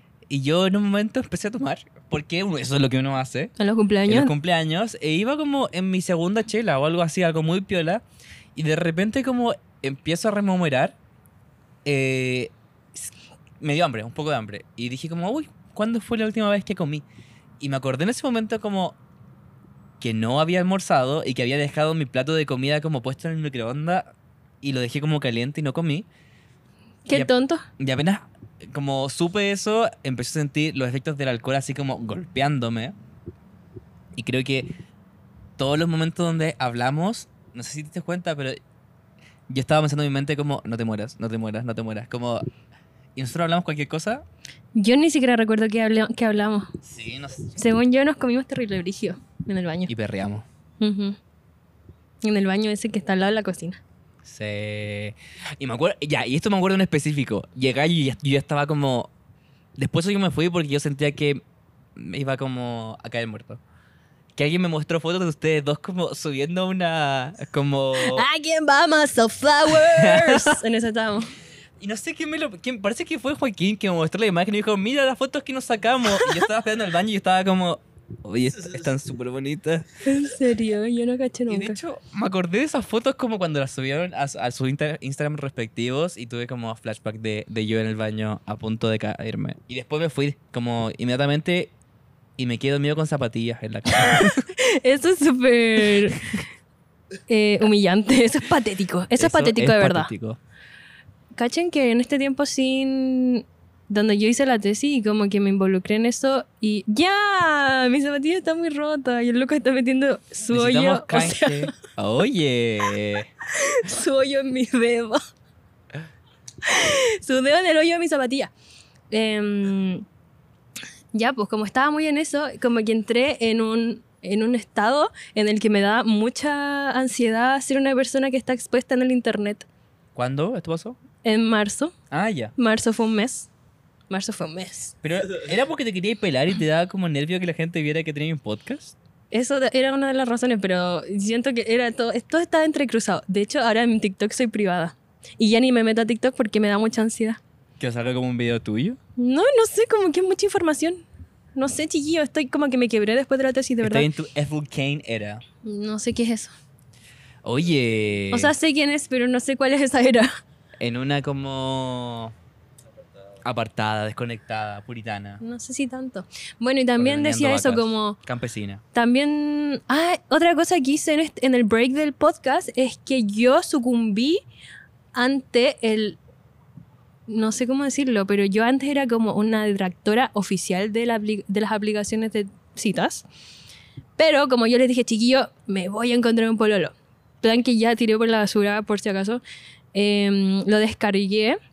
y yo en un momento empecé a tomar, porque uno- eso es lo que uno hace En los en cumpleaños. los cumpleaños, e iba como en mi segunda chela o algo así, algo muy piola, y de repente como empiezo a rememorar, eh, s- me dio hambre, un poco de hambre, y dije como, uy, ¿cuándo fue la última vez que comí? Y me acordé en ese momento como que no había almorzado y que había dejado mi plato de comida como puesto en el microondas y lo dejé como caliente y no comí. Qué ya- tonto. Y apenas eh, como supe eso, empecé a sentir los efectos del alcohol así como golpeándome. Y creo que todos los momentos donde hablamos, no sé si te diste cuenta, pero yo estaba pensando en mi mente como, no te mueras, no te mueras, no te mueras. Como, y nosotros hablamos cualquier cosa. Yo ni siquiera recuerdo que, hablé- que hablamos. Sí, no sé. Según yo, nos comimos terrible brigio en el baño. Y perreamos. Ujú. En el baño ese que está al lado de la cocina. Sí. Y me acuerdo, ya, y esto me acuerdo en específico. Llegué y ya- yo ya estaba como. Después yo me fui porque yo sentía que me iba como a caer muerto. Que alguien me mostró fotos de ustedes dos como subiendo una. Como. Oh. Alguien va más a flowers. en eso estábamos. Y no sé quién me lo. quién- parece que fue Joaquín que me mostró la imagen y dijo: Mira las fotos que nos sacamos. Y yo estaba esperando al baño y yo estaba como. Oye, est- están súper bonitas. En serio, yo no caché Y de nunca. hecho, me acordé de esas fotos como cuando las subieron a, su- a sus inter- Instagram respectivos y tuve como flashback de, de yo en el baño a punto de caerme. Y después me fui como inmediatamente y me quedé dormido con zapatillas en la cama. Eso es súper eh, humillante. Eso es patético. Eso, es patético de verdad. patético. Cachen que en este tiempo sin... Donde yo hice la tesis y como que me involucré en eso y ¡ya! Mi zapatilla está muy rota y el loco está metiendo su Necesitamos hoyo, o sea, canje. Oye. su hoyo en mi dedo. su dedo en el hoyo de mi zapatilla. Em, ya, pues como estaba muy en eso, como que entré en un, en un estado en el que me da mucha ansiedad ser una persona que está expuesta en el Internet. ¿Cuándo esto pasó? En marzo, Ah, ya. marzo fue un mes. Marzo fue un mes. Pero era porque te querías pelar y te daba como nervio que la gente viera que tenías un podcast. Eso de- era una de las razones, pero siento que era todo, todo estaba entrecruzado. De hecho, ahora en TikTok soy privada. Y ya ni me meto a TikTok porque me da mucha ansiedad. Que salga como un video tuyo. No, no sé, como que es mucha información. No sé, chiquillo, estoy como que me quebré después de la tesis, de Está verdad. en tu Ethel Kane era. No sé qué es eso. Oye. O sea, sé quién es, pero no sé cuál es esa era. en una como apartada, desconectada, puritana, No sé si tanto. Bueno, y también Ordeñando decía eso vacas. como... campesina. También... Ah, otra cosa que hice en, este- en el break del podcast es que yo sucumbí ante el... No sé cómo decirlo, pero yo antes era como una detractora oficial de, la apli- de las aplicaciones de citas. Pero como yo les dije, chiquillo, me voy a encontrar un pololo. Plan que ya tiré por la basura, por si acaso. Em, lo descargué.